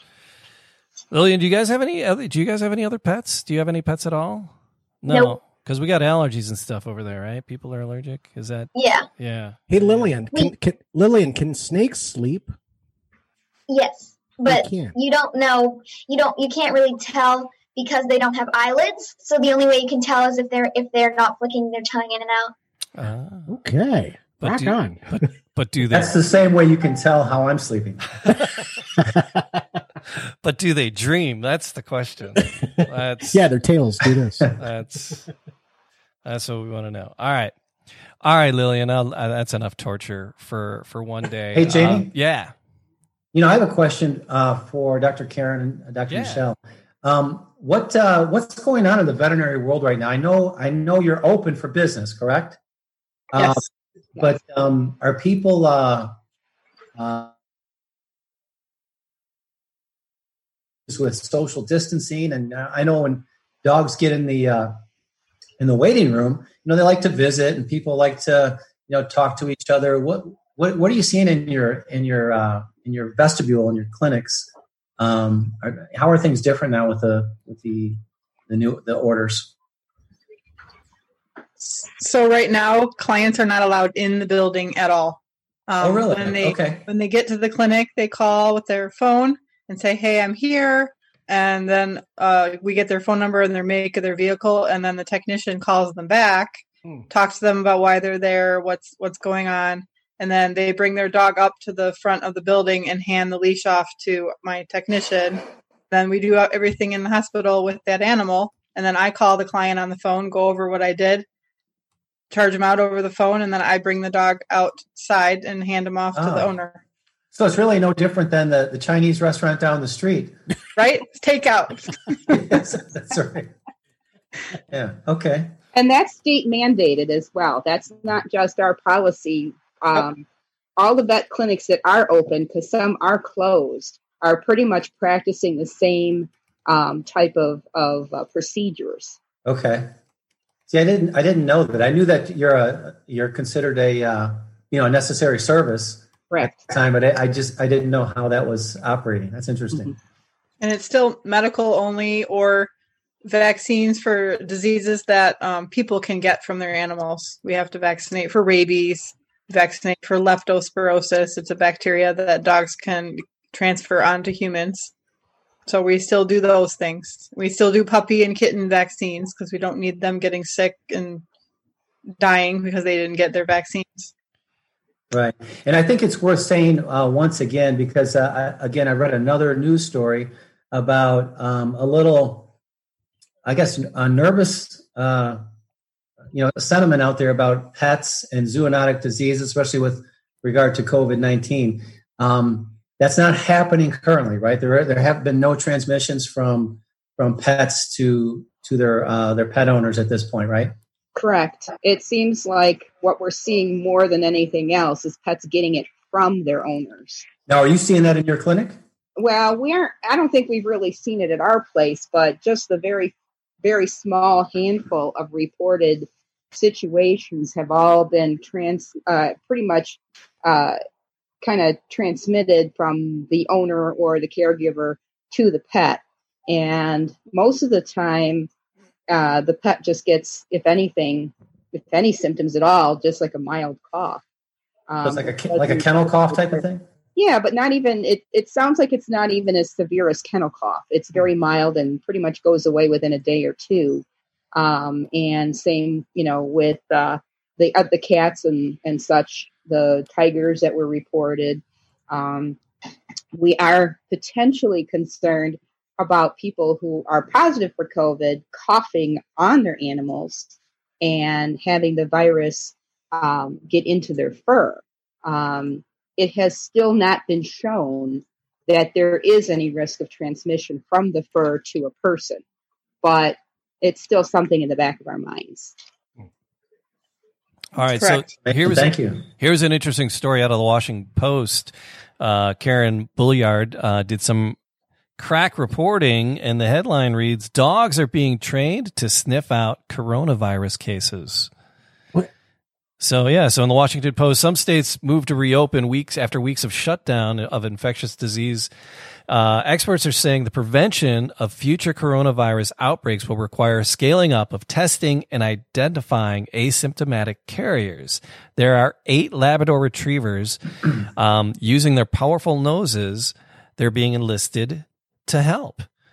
Lillian, do you guys have any other do you guys have any other pets? Do you have any pets at all? No. Nope. Because we got allergies and stuff over there, right? People are allergic. Is that Yeah. yeah. Hey Lillian, can, can Lillian, can snakes sleep? Yes. But you don't know you don't you can't really tell because they don't have eyelids. So the only way you can tell is if they're if they're not flicking their tongue in and out. Ah. Okay, But rock do- on. but but do they That's the same way you can tell how I'm sleeping. but do they dream? That's the question. That's yeah, their tails do this. that's that's what we want to know. All right, all right, Lillian. I'll, uh, that's enough torture for for one day. Hey, Jamie? Uh, yeah. You know, I have a question uh, for Dr. Karen and Dr. Yeah. Michelle. Um, what uh, what's going on in the veterinary world right now? I know I know you're open for business, correct? Uh, Yes. but um, are people uh, with social distancing? And uh, I know when dogs get in the uh, in the waiting room, you know they like to visit, and people like to you know talk to each other. What what what are you seeing in your in your uh, in your vestibule in your clinics? Um, are, how are things different now with the with the the new the orders? So right now, clients are not allowed in the building at all. Um, oh, really? When they okay. when they get to the clinic, they call with their phone and say, "Hey, I'm here," and then uh, we get their phone number and their make of their vehicle, and then the technician calls them back, Hmm. talks to them about why they're there, what's what's going on, and then they bring their dog up to the front of the building and hand the leash off to my technician. Then we do everything in the hospital with that animal, and then I call the client on the phone, go over what I did, charge him out over the phone, and then I bring the dog outside and hand him off to the Oh. owner. So it's really no different than the, the Chinese restaurant down the street. Right? Takeout. yes, that's right. Yeah. Okay. And that's state mandated as well. That's not just our policy. Um, all the vet clinics that are open, because some are closed, are pretty much practicing the same um, type of, of uh, procedures. Okay. See, I didn't I didn't know that. I knew that you're a you're considered a uh, you know a necessary service at the time, but I, I just I didn't know how that was operating. That's interesting. and it's still medical only or vaccines for diseases that um, people can get from their animals. We have to vaccinate for rabies, vaccinate for leptospirosis. It's a bacteria that dogs can transfer onto humans. So we still do those things. We still do puppy and kitten vaccines because we don't need them getting sick and dying because they didn't get their vaccines. Right. And I think it's worth saying uh, once again, because uh, I, again, I read another news story about um, a little, I guess, a nervous, uh, you know, sentiment out there about pets and zoonotic disease, especially with regard to COVID 19. Um, that's not happening currently, right? There, are, there have been no transmissions from from pets to to their uh, their pet owners at this point, right? Correct. It seems like what we're seeing more than anything else is pets getting it from their owners. Now, are you seeing that in your clinic? Well, we aren't. I don't think we've really seen it at our place, but just the very, very small handful of reported situations have all been trans, uh, pretty much, uh, kind of transmitted from the owner or the caregiver to the pet, and most of the time, uh, the pet just gets, if anything, if any symptoms at all, just like a mild cough. So it's Um, like a like a kennel cough type of thing. yeah, but not even it. It sounds like it's not even as severe as kennel cough. It's very mild and pretty much goes away within a day or two. Um, and same, you know, with uh, the uh, the cats and and such, the tigers that were reported. Um, we are potentially concerned about people who are positive for COVID coughing on their animals and having the virus um, get into their fur. Um, it has still not been shown that there is any risk of transmission from the fur to a person, but it's still something in the back of our minds. All right, Correct. so here was Thank you. Here's an interesting story out of the Washington Post. Uh, Karin Brulliard uh, did some crack reporting, and the headline reads Dogs are being trained to sniff out coronavirus cases. What? So, yeah, so in the Washington Post, some states moved to reopen weeks after weeks of shutdown of infectious disease. Uh, experts are saying the prevention of future coronavirus outbreaks will require scaling up of testing and identifying asymptomatic carriers. There are eight Labrador retrievers um, using their powerful noses. They're being enlisted to help.